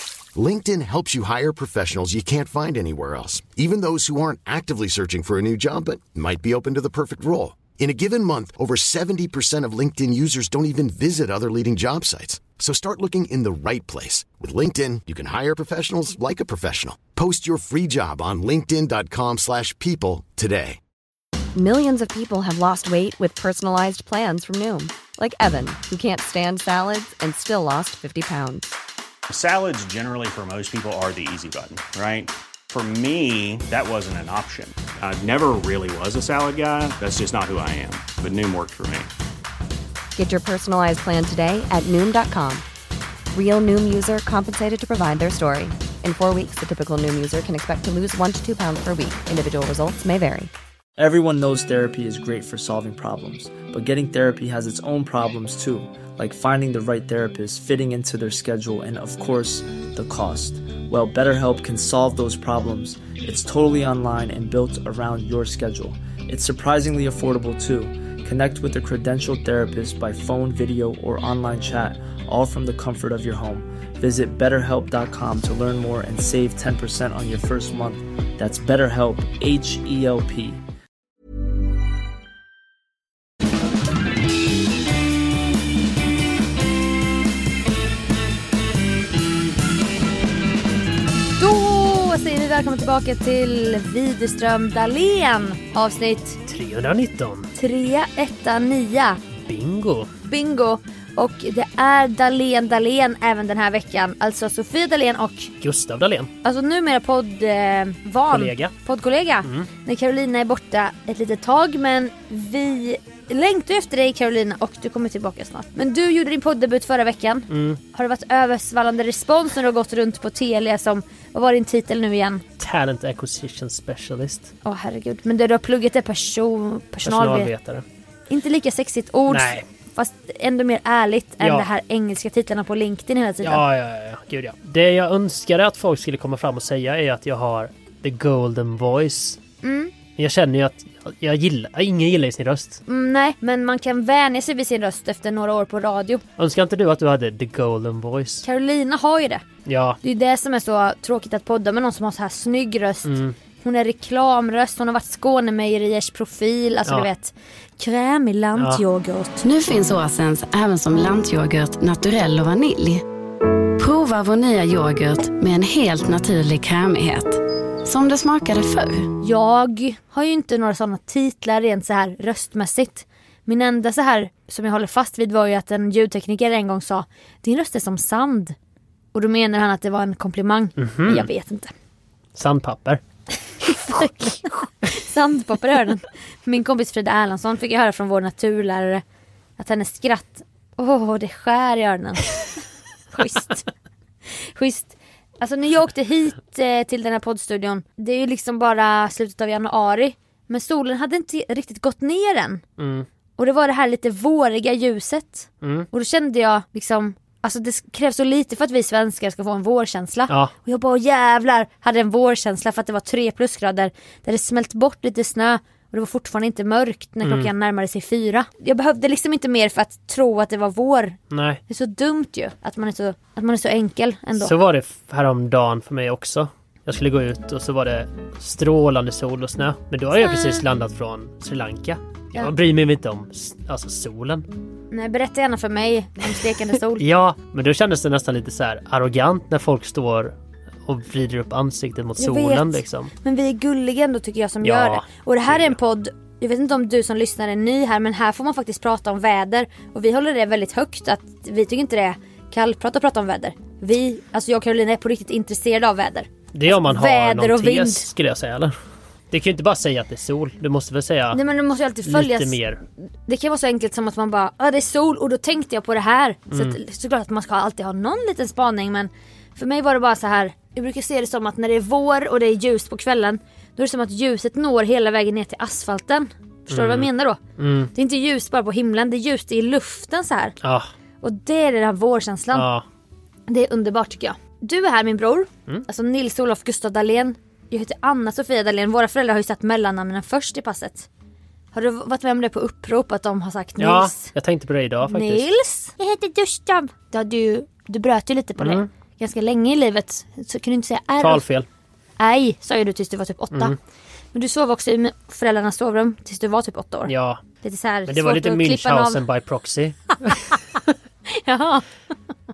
LinkedIn helps you hire professionals you can't find anywhere else, even those who aren't actively searching for a new job but might be open to the perfect role. In a given month, over 70% of LinkedIn users don't even visit other leading job sites. So start looking in the right place. With LinkedIn, you can hire professionals like a professional. Post your free job on linkedin.com/people slash people today. Millions of people have lost weight with personalized plans from Noom, like Evan, who can't stand salads and still lost 50 pounds. Salads, generally, for most people, are the easy button, right? For me, that wasn't an option. I never really was a salad guy. That's just not who I am. But Noom worked for me. Get your personalized plan today at Noom.com. Real Noom user compensated to provide their story. In four weeks, the typical Noom user can expect to lose one to two pounds per week. Individual results may vary. Everyone knows therapy is great for solving problems, but getting therapy has its own problems too, like finding the right therapist, fitting into their schedule, and of course, the cost. Well, BetterHelp can solve those problems. It's totally online and built around your schedule. It's surprisingly affordable too. Connect with a credentialed therapist by phone, video, or online chat, all from the comfort of your home. Visit betterhelp.com to learn more and save 10% on your first month. That's BetterHelp, H E L P. Då säger vi välkomna tillbaka till Widerström Dahlén avsnitt 319. 319. Bingo. Bingo! Och det är Dahlén Dahlén även den här veckan. Alltså Sofia Dahlén och Gustav Dahlén. alltså numera poddvan. Eh, van- Kollega. Poddkollega. När Carolina är borta ett litet tag men vi längtar efter dig Carolina och du kommer tillbaka snart. Men du gjorde din poddebut förra veckan. Har det varit översvallande respons när du har gått runt på Telia som, vad var din titel nu igen? Talent Acquisition Specialist. Åh herregud. Men det du har pluggat är person, personalvet. Personalvetare. Inte lika sexigt ord. Nej. Fast ändå mer ärligt än Ja. de här engelska titlarna på LinkedIn hela tiden. Ja, ja, ja, ja. Gud ja. Det jag önskade att folk skulle komma fram och säga är att jag har the golden voice. Men Jag känner ju att jag gillar, ingen gillar ju sin röst. Mm, nej, men man kan vänja sig vid sin röst efter några år på radio. Önskar inte du att du hade the golden voice? Carolina har ju det. Ja, Det är ju det som är så tråkigt att podda med någon som har så här snygg röst. Mm. Hon är reklamröst, hon har varit Skånemejeriers profil, alltså Ja. du vet. Krämig lantyoghurt. Nu finns Åsens även som lantyoghurt, naturell och vanilj. Prova vår nya yoghurt med en helt naturlig krämighet. Som det smakade förr. Jag har ju inte några sådana titlar rent så här röstmässigt. Min enda så här som jag håller fast vid var ju att en ljudtekniker en gång sa Din röst är som sand. Och då menar han att det var en komplimang. Men Jag vet inte. sandpapper. Sandpapper i öronen. Min kompis Frida Erlandsson fick jag höra från vår naturlärare att hennes skratt, åh det skär i öronen. Schysst. Schysst. Alltså när jag åkte hit eh, till den här poddstudion, det är ju liksom bara slutet av januari. Men solen hade inte riktigt gått ner än. Och det var det här lite våriga ljuset. Och då kände jag liksom, alltså det krävs så lite för att vi svenskar ska få en vårkänsla. Ja. Och jag bara "Åh, jävlar, hade en vårkänsla för att det var tre plusgrader. Där det smält bort lite snö och det var fortfarande inte mörkt när klockan närmade sig fyra. Jag behövde liksom inte mer för att tro att det var vår. Nej. Det är så dumt ju att man är så, att man är så enkel ändå. Så var det f- häromdagen för mig också. Jag skulle gå ut och så var det strålande sol och snö. Men då har jag precis landat från Sri Lanka. Ja. Jag bryr mig inte om s- alltså, solen. Nej, berätta gärna för mig om stekande sol. Ja, men då kändes det nästan lite så här arrogant när folk står och vrider upp ansiktet mot Jag solen vet. liksom. Men vi är gulliga ändå tycker jag som Ja, gör det. Och det här är en gud, podd, jag vet inte om du som lyssnar är ny här men här får man faktiskt prata om väder. Och vi håller det väldigt högt att vi tycker inte det är kallprat att prata om väder. Vi, alltså jag och Carolina är på riktigt intresserade av väder. Det är om man har väder någon och tes vind. skulle jag säga eller? Du kan ju inte bara säga att det är sol. Du måste väl säga Nej men det måste ju alltid följas. lite mer. Det kan vara så enkelt som att man bara, ja ah, det är sol och då tänkte jag på det här. Mm. Så att, såklart att man ska alltid ha någon liten spaning men för mig var det bara så här. Jag brukar se det som att när det är vår och det är ljust på kvällen då är det som att ljuset når hela vägen ner till asfalten. Förstår du Mm. vad jag menar då? Det är inte ljust bara på himlen, det är ljust i luften så här. Ja, Och det är den här vårkänslan. ja. Mm. Det är underbart tycker jag. Du är här min bror, alltså Nils-Olof Gustaf Dahlén. Jag heter Anna-Sofia Dahlén. Våra föräldrar har ju satt mellannamnen först i passet. Har du varit med om det på upprop att de har sagt Ja, Nils? jag tänkte på det idag faktiskt. Nils? Jag heter Duschab. Ja, du, du bröt ju lite på det. Mm. Ganska länge i livet. Så kunde du inte säga R. Talfel. Nej, sa ju du tills du var typ åtta. Mm. Men du sov också i föräldrarnas sovrum tills du var typ åtta år. Ja, Lite så här men det var svårt lite att klippa av. Münchhausen by proxy. Jaha.